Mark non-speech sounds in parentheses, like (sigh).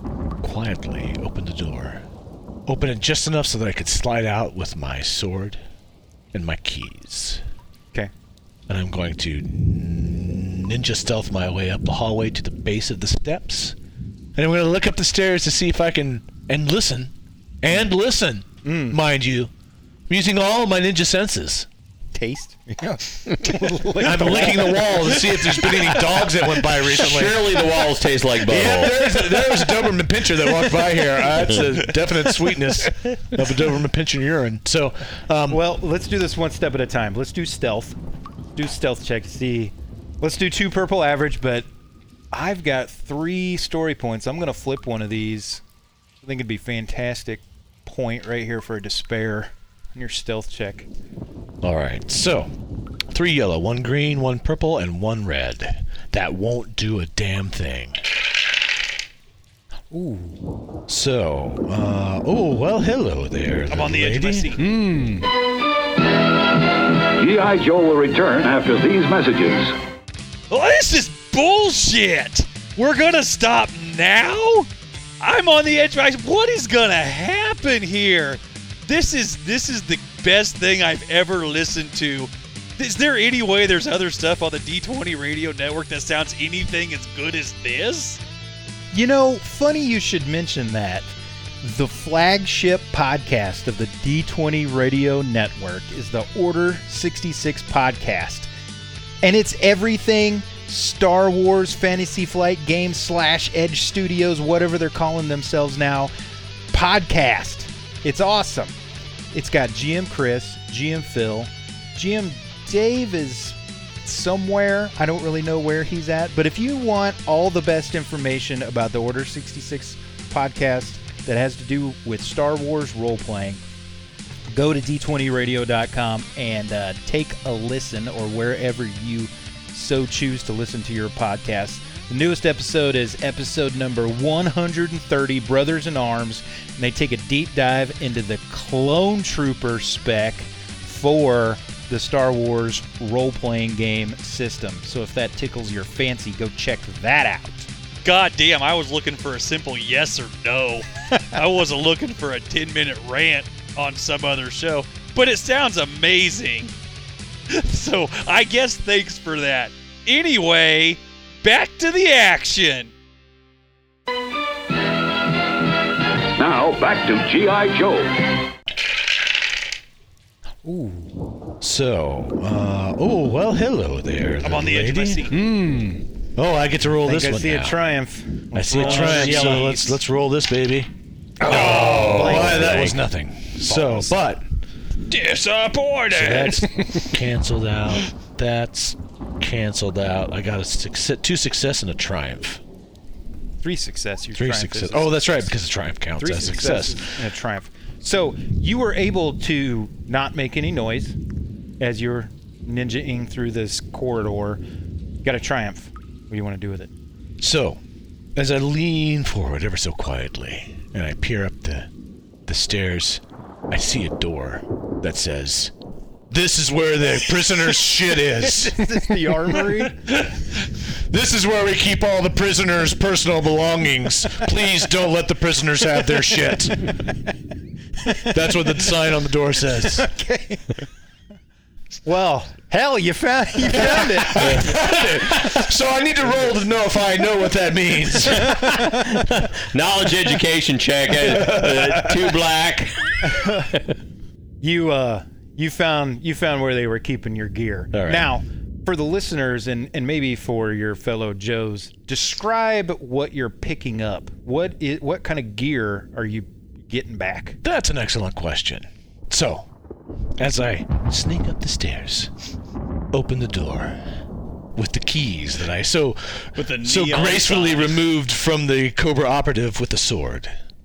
quietly open the door. Open it just enough so that I could slide out with my sword and my keys. Okay. And I'm going to ninja stealth my way up the hallway to the base of the steps. And I'm going to look up the stairs to see if I can. And listen. And listen, mind you. I'm using all my ninja senses. Taste. I'm licking the wall to see if there's been any dogs that went by recently. Surely the walls taste like (laughs) Oh. Yeah, butthole. there's a, there's a Doberman pincher that walked by here. Uh, that's a definite sweetness of a Doberman pincher urine. So, um, Well, let's do this one step at a time. Let's do stealth. Do stealth check to see. Let's do two purple average, but I've got three story points. I'm gonna flip one of these. I think it'd be fantastic point right here for a despair on your stealth check. all right. So, three yellow, one green, one purple, and one red. That won't do a damn thing. Ooh. So, uh, oh well, hello there. I'm on the edge of my lady. Hmm. seat. G.I. Joe will return after these messages. Well, Oh, this is bullshit. We're gonna stop now. I'm on the edge. Right, what is gonna happen here? This is this is the best thing I've ever listened to. Is there any way there's other stuff on the D20 radio network that sounds anything as good as this? You know, funny you should mention that. The flagship podcast of the D20 Radio Network is the Order 66 podcast. And it's everything Star Wars, Fantasy Flight, Game Slash, Edge Studios, whatever they're calling themselves now, podcast. It's awesome. It's got GM Chris, GM Phil, GM Dave is somewhere. I don't really know where he's at. But if you want all the best information about the Order 66 podcast that has to do with Star Wars role playing, go to d20radio.com and uh, take a listen or wherever you so choose to listen to your podcast. The newest episode is episode number 130, Brothers in Arms, and they take a deep dive into the clone trooper spec for the Star Wars role playing game system. So if that tickles your fancy, go check that out. God damn, I was looking for a simple yes or no. (laughs) I wasn't looking for a 10 minute rant on some other show, but it sounds amazing. (laughs) So I guess thanks for that. Anyway, back to the action. Now back to G.I. Joe. Ooh. So, uh, oh well, hello there. I'm on the edge of my seat. Hmm. Oh, I get to roll Think this I one. see a now. triumph. I see a Oh, triumph. jeez. So let's let's roll this baby. Oh, why, that was nothing. So, but Disappointed. so that's canceled out. That's canceled out. I got a success, two success and a triumph. Three success. Your Three triumph success. is- Oh, that's right, because the triumph counts Three as success success. and a triumph. So you were able to not make any noise as you're ninjaing through this corridor. Got a triumph. What do you want to do with it? So, as I lean forward ever so quietly and I peer up the the stairs, I see a door that says, "This is where the prisoner's shit is." Is the armory? This is where we keep all the prisoners' personal belongings. Please don't let the prisoners have their shit. That's what the sign on the door says. Okay. (laughs) Well, hell, you found you found it. So I need to roll to know if I know what that means. Knowledge education check. Uh, uh, two black. you uh you found you found where they were keeping your gear. All right. Now, for the listeners and and maybe for your fellow Joes, describe what you're picking up. What is what kind of gear are you getting back? That's an excellent question. So, as I sneak up the stairs, open the door with the keys that I so With the so neon gracefully sign. removed from the Cobra operative with the sword.